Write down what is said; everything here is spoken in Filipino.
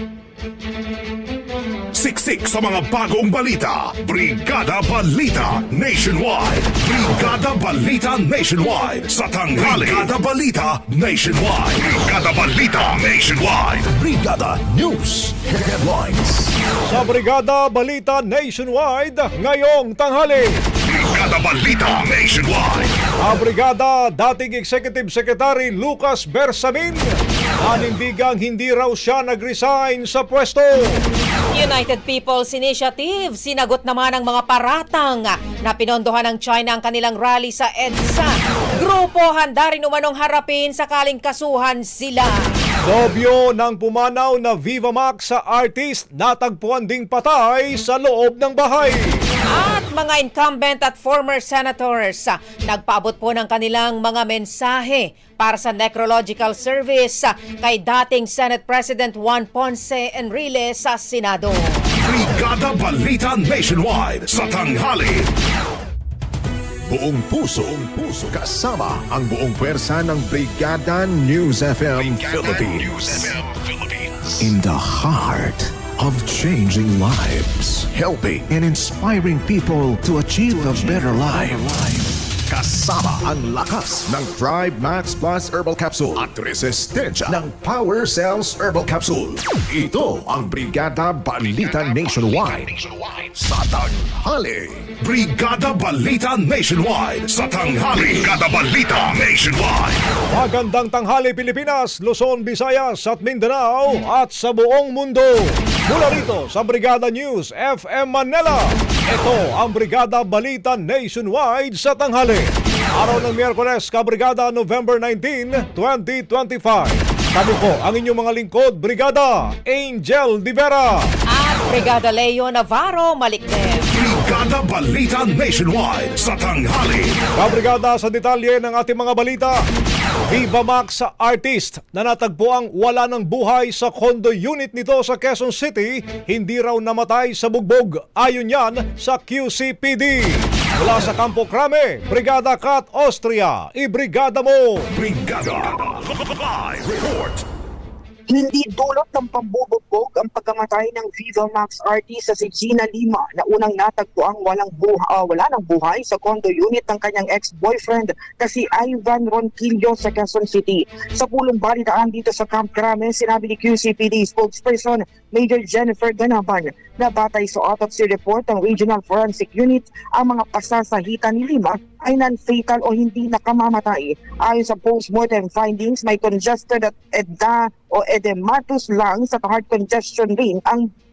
Siksik sa mga bagong balita. Brigada Balita Nationwide. Brigada Balita Nationwide. Sa tanghali. Brigada Balita Nationwide. Brigada Balita Nationwide. Brigada News Headlines. Sa Brigada Balita Nationwide, ngayong tanghali. Brigada Balita Nationwide. Ang Brigada dating Executive Secretary Lucas Bersamin nanindigang hindi raw siya nag-resign sa pwesto. United People's Initiative sinagot naman ang mga paratang na pinondohan ng China ang kanilang rally sa EDSA. Grupo handa rin umanong harapin sakaling kasuhan sila. Dobyo ng pumanaw na Viva Max sa artist natagpuan ding patay sa loob ng bahay. Mga incumbent at former senators nagpaabot po ng kanilang mga mensahe para sa necrological service kay dating Senate President Juan Ponce Enrile sa Senado. Brigada Balita Nationwide. Sa tanghali. Buong puso, buong puso. Kasama ang buong pwersa ng Brigada News FM Philippines. In the heart of changing lives. Helping and inspiring people to achieve a better life. Kasama ang lakas ng Thrive Max Plus Herbal Capsule at resistensya ng Power Cells Herbal Capsule. Ito ang Brigada Balita Nationwide. Sa tanghali. Brigada Balita Nationwide. Sa tanghali. Brigada Balita Nationwide. Magandang tanghali Pilipinas, Luzon, Visayas at Mindanao at sa buong mundo. Mula rito sa Brigada News FM Manila. Ito ang Brigada Balita Nationwide sa tanghali. Araw ng Miyerkules, Kabrigada, November 19, 2025. Kami po ang inyong mga lingkod, Brigada Angel Divera. At Brigada Leo Navarro Malikden. Brigada Balita Nationwide. Sa tanghali. Kabrigada sa detalye ng ating mga balita. Viva Max sa artist na natagpuang wala ng buhay sa condo unit nito sa Quezon City, hindi raw namatay sa bugbog. Ayon yan sa QCPD. Mula sa Campo Crame, Brigada Kat Austria, ibrigada mo! Brigada. Live report. Hindi dulot ng pambubugbog ang pagkamatay ng Viva Max artist sa si Gina Lima na unang natagpuang walang buha, ah, wala ng buhay sa condo unit ng kanyang ex-boyfriend na si Ivan Ronquillo sa Quezon City. Sa pulong balitaan dito sa Camp Crame, sinabi ni QCPD spokesperson Major Jennifer Ganaban na batay sa autopsy report ng Regional Forensic Unit, ang mga pasasahitan ni Lima ay non-fatal o hindi nakamamatay. Ayon sa postmortem findings, may congested at edda o edematus lungs at heart congestion rin ang